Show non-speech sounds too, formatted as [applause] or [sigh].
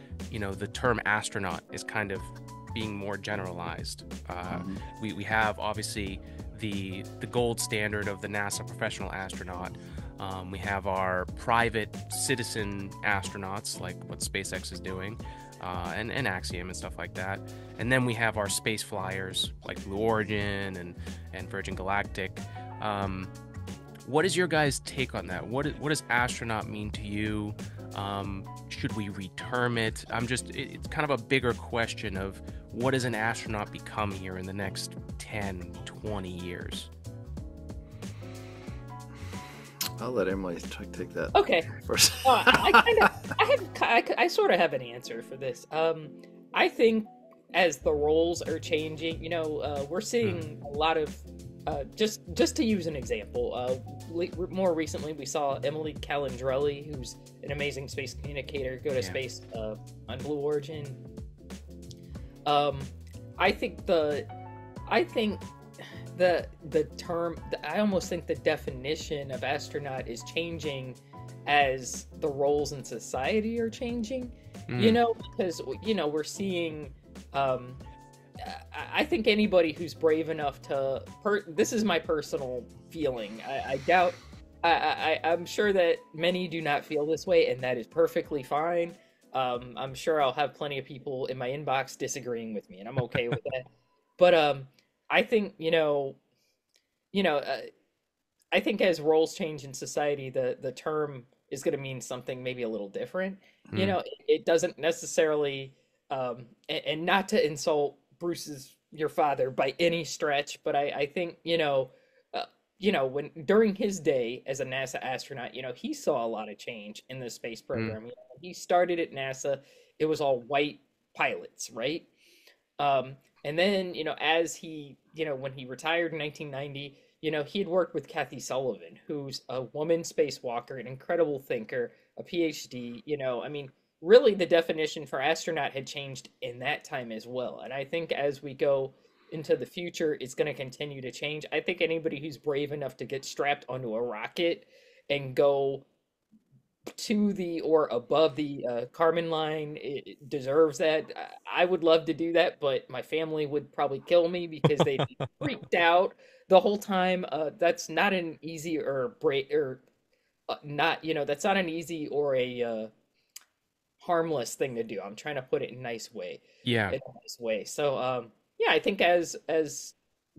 you know, the term astronaut is kind of being more generalized. Uh, mm-hmm. We we have obviously the the gold standard of the NASA professional astronaut. Um, we have our private citizen astronauts, like what SpaceX is doing, uh, and, and Axiom and stuff like that. And then we have our space flyers, like Blue Origin and, and Virgin Galactic. Um, what is your guys' take on that? What, what does astronaut mean to you? Um, should we reterm it? I'm just, it, it's kind of a bigger question of what does an astronaut become here in the next 10, 20 years? I'll let Emily take that. Okay. First. uh, I [laughs] kind of, I have, I, I sort of have an answer for this. Um, I think as the roles are changing, you know, uh, we're seeing a lot of, uh, just just to use an example, uh, le- more recently we saw Emily Calandrelli, who's an amazing space communicator, go to yeah. space uh, on Blue Origin. Um, I think the, I think the the term i almost think the definition of astronaut is changing as the roles in society are changing mm. you know because you know we're seeing um i think anybody who's brave enough to per, this is my personal feeling i, I doubt I, I i'm sure that many do not feel this way and that is perfectly fine um i'm sure i'll have plenty of people in my inbox disagreeing with me and i'm okay with that [laughs] but um I think you know, you know, uh, I think as roles change in society, the the term is going to mean something maybe a little different. Mm. You hmm. know, it, it, doesn't necessarily, um, and, and, not to insult Bruce's your father by any stretch, but I I think you know. Uh, you know, when during his day as a NASA astronaut, you know, he saw a lot of change in the space hmm. program. Mm. You know, he started at NASA; it was all white pilots, right? Um, and then, you know, as he, you know, when he retired in 1990, you know, he had worked with Kathy Sullivan, who's a woman spacewalker, an incredible thinker, a PhD. You know, I mean, really the definition for astronaut had changed in that time as well. And I think as we go into the future, it's going to continue to change. I think anybody who's brave enough to get strapped onto a rocket and go to the or above the uh, Kármán line it deserves that. I would love to do that, but my family would probably kill me because they'd be [laughs] freaked out the whole time. Uh, that's not an easy or break or uh, not. You know, that's not an easy or a uh, harmless thing to do. I'm trying to put it in a nice way. Yeah, in a nice way. So, um, yeah, I think as as